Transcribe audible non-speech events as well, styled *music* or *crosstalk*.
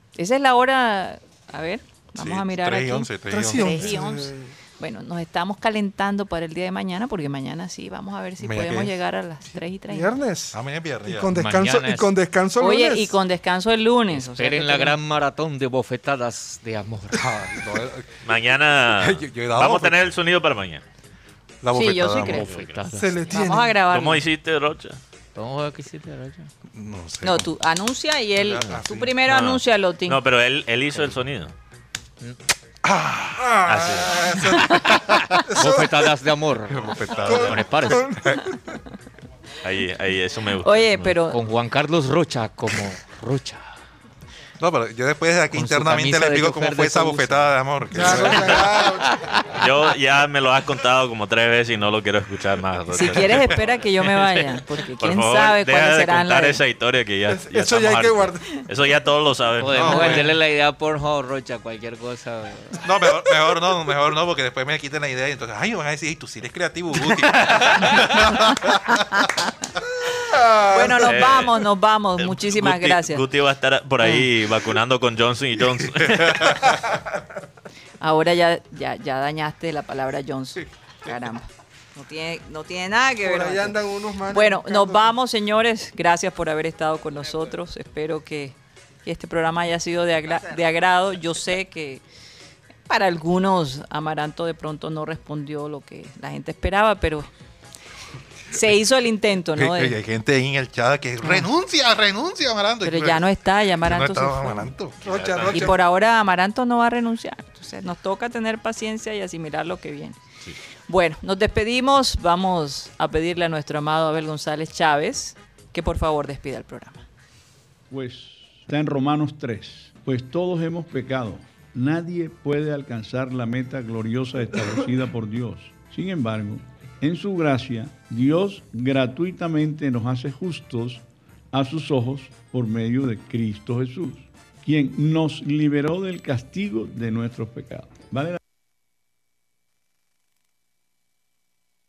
Esa es la hora, a ver, vamos Sí, a mirar 3 y aquí. 11, 3 y Tres y 11. Tres once. y once. Bueno, nos estamos calentando para el día de mañana porque mañana sí, vamos a ver si Mira podemos que- llegar a las 3 y 30. Viernes. Ah, mañana es viernes. Y ya. con descanso, Mañana y es- con descanso el Oye, lunes. y con descanso el lunes. o sea que Esperen la tenemos- gran maratón de bofetadas de amor. Ah, no, eh, Mañana *laughs* Yo- yo he dado vamos a oferta. tener el sonido para mañana. la Sí, yo bofetada, sí la creo. Bofetadas. se le tiene. Vamos a grabar. ¿Cómo hiciste, Rocha? Vamos a ver qué hiciste, Rocha. bofetada. No sé. No, tú anuncia y él. Ah, tú sí. primero No, no. anuncia lo Tim. No, pero él, él hizo el sonido. Así. Ah, Bofetadas *laughs* de amor. Bofetada. Prepárese. Ahí, ahí, eso me gusta. Oye, pero. Con Juan Carlos Rocha como Rocha. No, pero yo después de aquí Con su internamente camisa le de explico chofer cómo de fue esa autobús. bofetada de amor. que- Claro, claro. Yo ya me lo has contado como tres veces y no lo quiero escuchar más. Rocha. Si quieres, *laughs* espera que yo me vaya. Porque Por quién favor, sabe deja cuáles de serán contar las. esa historia que ya, Es- eso ya estamos hay que hartos. Eso ya todos lo saben. Podemos No, bueno. venderle la idea por Pornhub, Rocha, cualquier cosa. güey. No, mejor, mejor no, mejor no, porque después me quiten la idea y entonces, ay, van a decir, "Ey, tú sí eres creativo, Guti. Bueno, nos Eh, vamos, nos vamos. Eh, Muchísimas Guti- gracias. Ah. Guti va a estar por ahí vacunando con Johnson *laughs* y Johnson. Ahora ya, ya, ya dañaste la palabra Johnson. Caramba. No tiene, no tiene nada que ver. Por ahí Martín. andan unos manes Bueno, nos buscando- vamos, señores. Gracias por haber estado con nosotros. Espero que, que este programa haya sido de, agra- de agrado. Yo sé que para algunos Amaranto de pronto no respondió lo que la gente esperaba, pero se hizo el intento, *laughs* Que- *laughs* ¿no? que De- hay gente ahí en el chat que renuncia, renuncia, Amaranto. pero ya no está, ya Ya no Amaranto se estaba fue. Amaranto. Rocha, Y Rocha. por ahora Amaranto no va a renunciar. Entonces nos toca tener paciencia y asimilar lo que viene. Bueno, nos despedimos. Vamos a pedirle a nuestro amado Abel González Chávez que por favor despida el programa. Pues está en Romanos 3. Pues todos hemos pecado. Nadie puede alcanzar la meta gloriosa establecida por Dios. Sin embargo, en su gracia, Dios gratuitamente nos hace justos a sus ojos por medio de Cristo Jesús, quien nos liberó del castigo de nuestros pecados. Vale la